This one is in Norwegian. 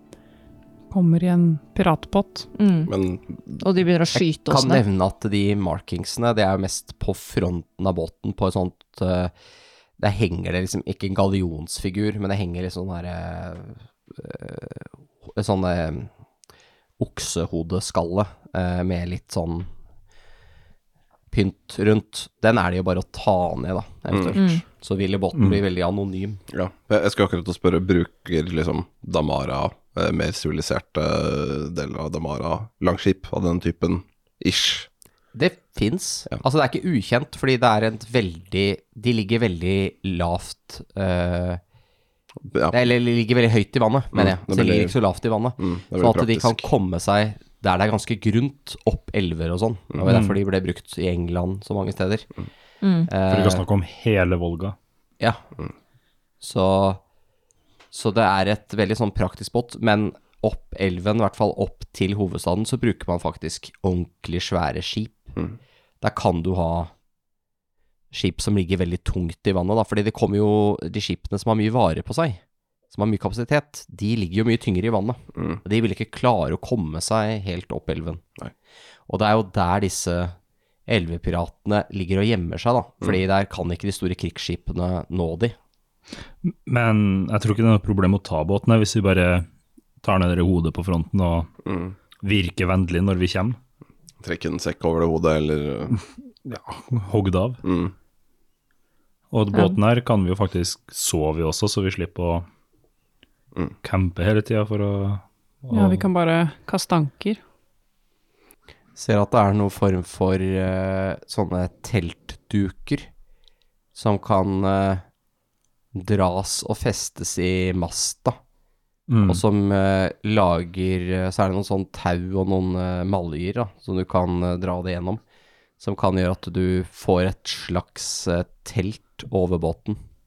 kommer i en piratpott. Men Mm. Og sånn, de begynner å skyte oss Kan ned. nevne at de markingsene, det er jo mest på fronten av båten, på et sånt eh, Der henger det liksom ikke en gallionsfigur, men det henger litt sånn derre uh, Sånn eh, oksehodeskalle eh, med litt sånn pynt rundt. Den er det jo bare å ta ned, da, eventuelt. Så vil båten bli veldig anonym. ja, jeg jeg skulle akkurat til å spørre, bruker liksom Damara, eh, mer siviliserte deler av Damara, langskip av den typen, ish? Det fins. Ja. Altså, det er ikke ukjent, fordi det er et veldig De ligger veldig lavt eh, Ja, Mm, Nei, Eller de ligger veldig høyt i vannet, mener jeg. Så det er de veldig- ligger ikke så lavt i vannet. mm, det Sånn er veldig at de kan praktisk. komme seg der det er ganske grunt, opp elver og sånn. Det Mm. var derfor de ble brukt i England så mange steder. Mm. For ikke Eh, å snakke om hele Volga. ja. Mm. Så, så det er et veldig sånn praktisk båt, men opp elven, i hvert fall opp til hovedstaden, så bruker man faktisk ordentlig svære skip. Mm. Der kan du ha skip som ligger veldig tungt i vannet, da, fordi det kommer jo de skipene som har mye vare på seg, som har mye kapasitet, de ligger jo mye tyngre i vannet. Mm. Og de vil ikke klare å komme seg helt opp elven. Nei. Og det er jo der disse elvepiratene ligger og gjemmer seg, da. Fordi der kan ikke de store krigsskipene nå de. Men jeg tror ikke det er noe problem å ta båten her, hvis vi bare tar ned det hodet på fronten og Mm. virker vennlig når vi kommer. Trekke en sekk over det hodet, eller eh, Hogd av. mm. Og båten her kan vi jo faktisk sove i også, så vi slipper å Mm. campe hele tida for å, å Ja, vi kan bare kaste anker. Ser at det er noen form for eh, sånne teltduker som kan eh, dras og festes i masta. Mm. Og som eh, lager eh, Så er det noen sånn tau og noen eh, maljer da, som du kan eh, dra det gjennom. Som kan gjøre at du får et slags eh, telt over båten.